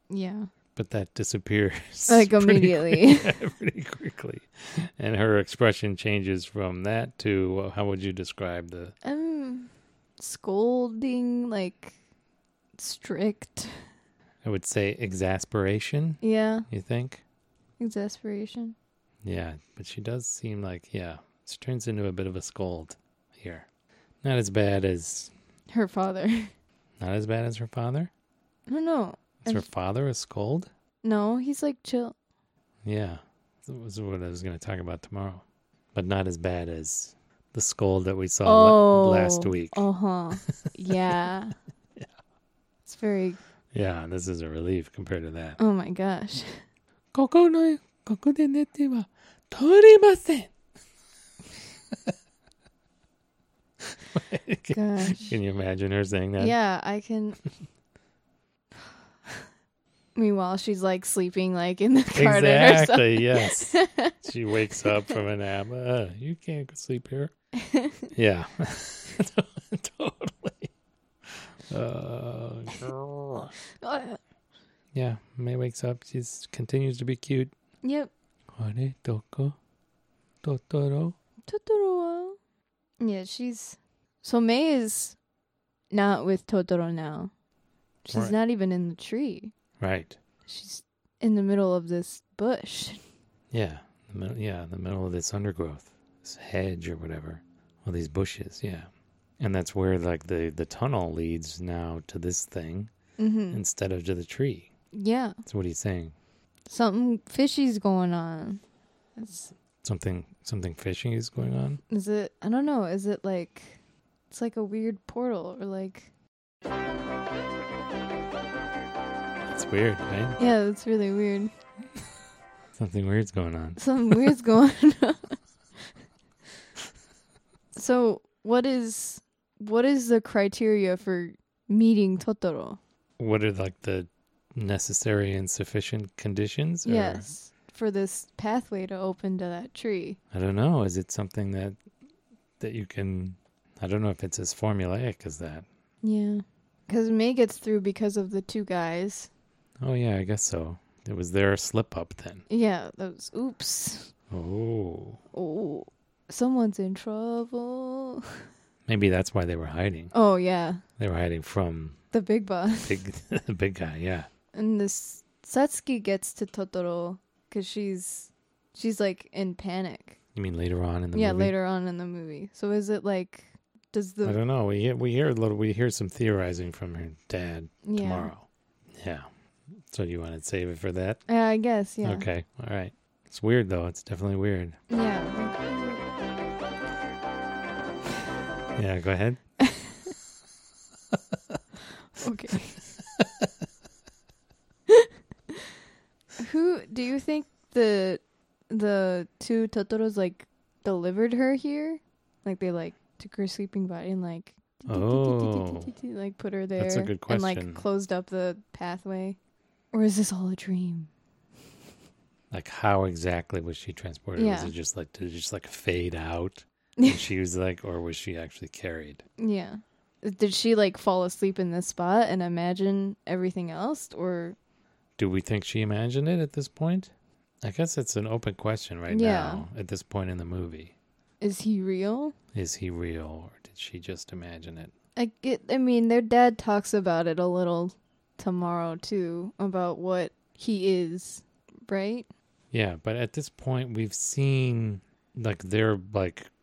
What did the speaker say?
Yeah. But that disappears Like pretty immediately. quick- pretty quickly. And her expression changes from that to uh, how would you describe the I'm scolding, like strict. I would say exasperation, Yeah. you think? Exasperation. Yeah, but she does seem like, yeah, she turns into a bit of a scold here. Not as bad as, Her father. not as bad as her father? No, no. Is her As- father a scold? No, he's like chill. Yeah, that was what I was going to talk about tomorrow. But not as bad as the scold that we saw la- last week. Uh huh. Yeah. It's very. Yeah, this is a relief compared to that. Oh my gosh. ここの、ここで寝ては通りません。 Gosh. Can you imagine her saying that? Yeah, I can. Meanwhile, she's like sleeping, like in the garden or Exactly. something. Yes. she wakes up from a nap. Uh, you can't go sleep here. yeah. totally. Uh, grr. Ugh. yeah. May wakes up. She continues to be cute. yep. Are doko? Totoro? Totoro. Yeah, she's. So May is not with Totoro now. She's Right. not even in the tree. Right. She's in the middle of this bush. Yeah. The middle, yeah. The middle of this undergrowth, this hedge or whatever. All these bushes. Yeah. And that's where like the the tunnel leads now to this thing Mm-hmm. instead of to the tree. Yeah. That's what he's saying. Something fishy's going on. It's, something something fishy is going on. is it? I don't know. Is it like. It's like a weird portal or like. It's weird, right? Yeah, that's really weird. Something weird's going on. Something weird's going on. so, what is what is the criteria for meeting Totoro? What are like the necessary and sufficient conditions? or- Yes, for this pathway to open to that tree. I don't know. Is it something that that you can? I don't know if it's as formulaic as that. Yeah. Cuz May gets through because of the two guys. Oh yeah, I guess so. It was their slip up then. Yeah, those oops. Oh, Oh, someone's in trouble. maybe that's why they were hiding. Oh yeah, They were hiding from the big boss. big the big guy. Yeah, And this Satsuki gets to Totoro cuz she's she's like in panic. you mean later on in the yeah movie? later on in the movie so is it like does I the don't know. We hear, we hear a little. We hear some theorizing from her dad yeah tomorrow. Yeah. So you want to save it for that? yeah i guess yeah Okay. All right. It's weird though. It's definitely weird. yeah Yeah. Go ahead. okay who do you think the the two Totoros like delivered her here. Like they like took her sleeping body and like Oh. like put her there. That's a good And question. like closed up the pathway. Or is this all a dream? Like how exactly was she transported? Was Yeah. it just like did it just like fade out? And she was like, or was she actually carried? Yeah. Did she like fall asleep in this spot and imagine everything else or Do we think she imagined it at this point? I guess it's an open question right Yeah. now at this point in the movie. is he real? Is he real or did she just imagine it? I get, I mean, their dad talks about it a little tomorrow too about what he is, right? Yeah, but at this point we've seen like they're like